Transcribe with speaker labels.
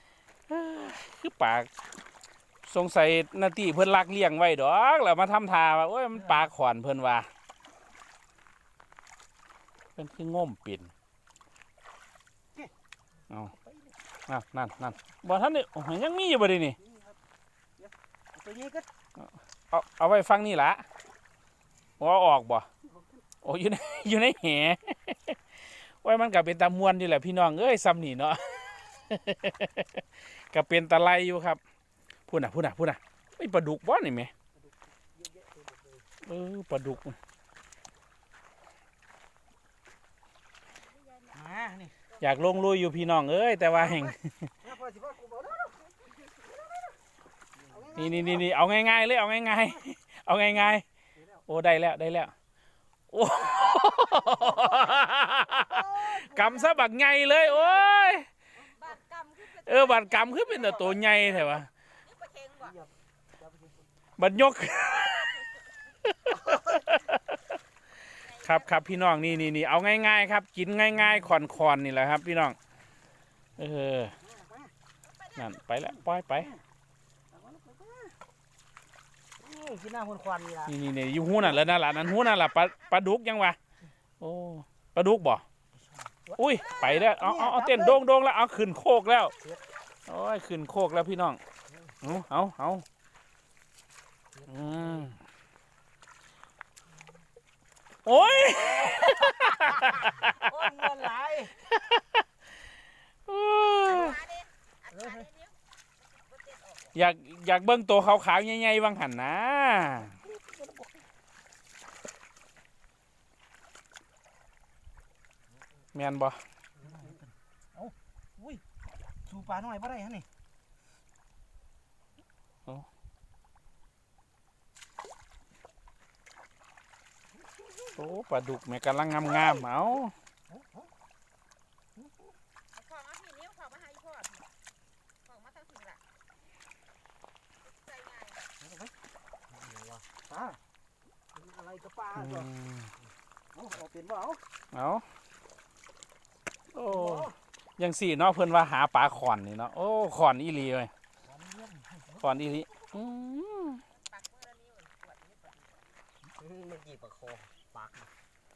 Speaker 1: คือปลาสงสัยนาตีเพิ่นลักเลี้ยงไว้ดอกแล้วมาทำทาว่าโอ้ยมันปลาขอนเพิ่นว่าเพิ่นคือง่มปิ่นเอานั่นนั่นนั่นบ่ท่านนี่โอ้ยยังมีอยู่บ่ดินี่
Speaker 2: ตัวนี้ก็
Speaker 1: เอาเอาไว้ฟังนี่ละว่าออกบ่ โอ้อยู่ในอยู่ในแหไว้มันกับเป็นตามวนนี่แหละพี่น้องเอ้ยซ้ำนี่เนาะกับเป็นตะไลอยู่ครับพูดน่ะพูดน่ะพูดน่ะไอ้ยปลาดุกบ่นี่แหมเออปลาดุกอยากลงลุยอยู่พี่น้องเอ้ยแต่ว่าแห่ง
Speaker 2: นี่
Speaker 1: นี่นี่เอาง่ายๆเลยเอาง่ายๆเอาง่ายๆโอ้ได้แล้วได้แล้ว โอ้กำซะบักไงเลย โอ้ยเออบัดกำขึ้นเป็นตัวใหญ่แท้วะ
Speaker 3: นี่ปลาเค็งบ่
Speaker 1: บัดยก ครับครับพี่น้องนี่นี่นี่เอาง่ายๆครับ กินง่ายๆขอนๆนี่แหละครับ พี่น้อง เออนั่นไปแล้วปล่อยไป
Speaker 2: กินหน้าคนควันนี่ล่ะ
Speaker 1: นี่นี่นี่อยู่หูนั่นแล้วนั่นล่ะนั่นหูนั่นล่ะปลาปลาดุกยังวะโอ้ปลาดุกบ่อุ้ยไปแล้วเอาเอาเอาเต้นโด่งโด่งแล้วเอาขึ้นโคกแล้วโอ้ยขึ้นโคกแล้วพี่น้องเอาเอาเอาอืมโอ้ย
Speaker 2: โอ้ยเงินหลาย
Speaker 3: มาดิอั ออก
Speaker 1: อยากอยากเบิ้งตัวขาวๆใหญ่ๆวังหันนะแมนบ่
Speaker 2: อุ้ยสูปลาหน่อยบ่ได้ฮะนี่
Speaker 1: โอ้ปลาดุกแม่กำลังงามๆเอา
Speaker 3: เอาของเอาพี่นิ้วของมาให้พ่อพี่ของมาทั้งพี่ล่ะใจง่าย
Speaker 2: ปลาเป็นอะไรกับปลา
Speaker 1: อื
Speaker 2: ตัว
Speaker 1: ม
Speaker 2: เอาเอาเป็นบ่เอา
Speaker 1: เอาโอ้ยังสี่เนาะเพิ่นว่าหาปลาขอนนี่เนาะโอ้ขอนอีหลีเลยขอนอีหลีอืม
Speaker 3: ปักมือละนิ้วปวดนิ้วปวดนิ้ว
Speaker 2: เมื่อกี้ปลาคอปาก